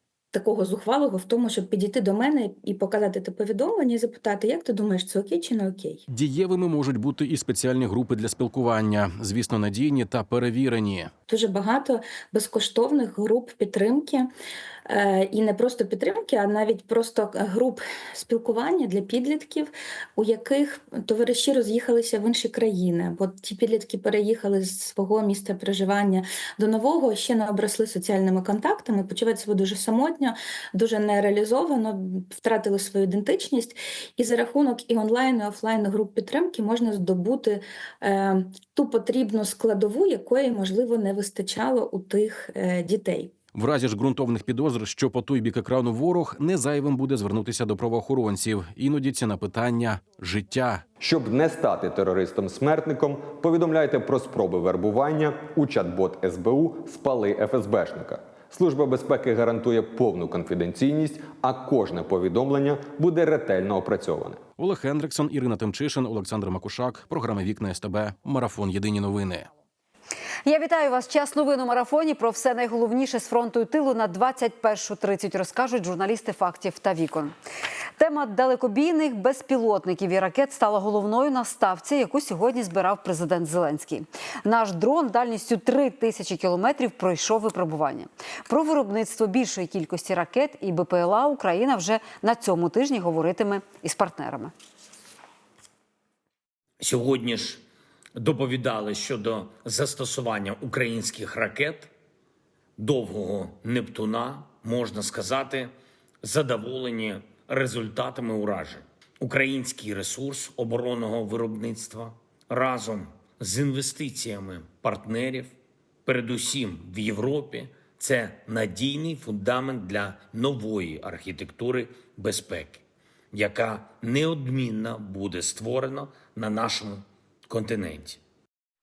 такого зухвалого в тому, щоб підійти до мене і показати те повідомлення і запитати, як ти думаєш, це окей чи не окей? Дієвими можуть бути і спеціальні групи для спілкування, звісно, надійні та перевірені. Дуже багато безкоштовних груп підтримки, і не просто підтримки, а навіть просто груп спілкування для підлітків, у яких товариші роз'їхалися в інші країни, бо ті підлітки переїхали з свого місця проживання до нового, ще не обросли соціальними контактами, почувають себе дуже самотньо, дуже нереалізовано, втратили свою ідентичність. І за рахунок і онлайн, і офлайн груп підтримки можна здобути е, ту потрібну складову, якої можливо не вистачало у тих е, дітей. В разі ж ґрунтовних підозр, що по той бік екрану ворог, не зайвим буде звернутися до правоохоронців. Іноді ціна питання життя. Щоб не стати терористом-смертником, повідомляйте про спроби вербування у чат-бот СБУ «Спали ФСБшника». Служба безпеки гарантує повну конфіденційність, а кожне повідомлення буде ретельно опрацьоване. Олег Хендриксон, Ірина Тимчишин, Олександр Макушак. Програма Вікна СТБ. Марафон. Єдині новини. Я вітаю вас. Час новин у марафоні. Про все найголовніше з фронту тилу на 21.30 розкажуть журналісти фактів та вікон. Тема далекобійних безпілотників і ракет стала головною на ставці, яку сьогодні збирав президент Зеленський. Наш дрон дальністю 3 тисячі кілометрів пройшов випробування. Про виробництво більшої кількості ракет і БПЛА Україна вже на цьому тижні говоритиме із партнерами. Сьогодні ж доповідали щодо застосування українських ракет довгого Нептуна, можна сказати, задоволені результатами уражень. Український ресурс оборонного виробництва разом з інвестиціями партнерів, передусім в Європі, це надійний фундамент для нової архітектури безпеки, яка неодмінно буде створена на нашому continente.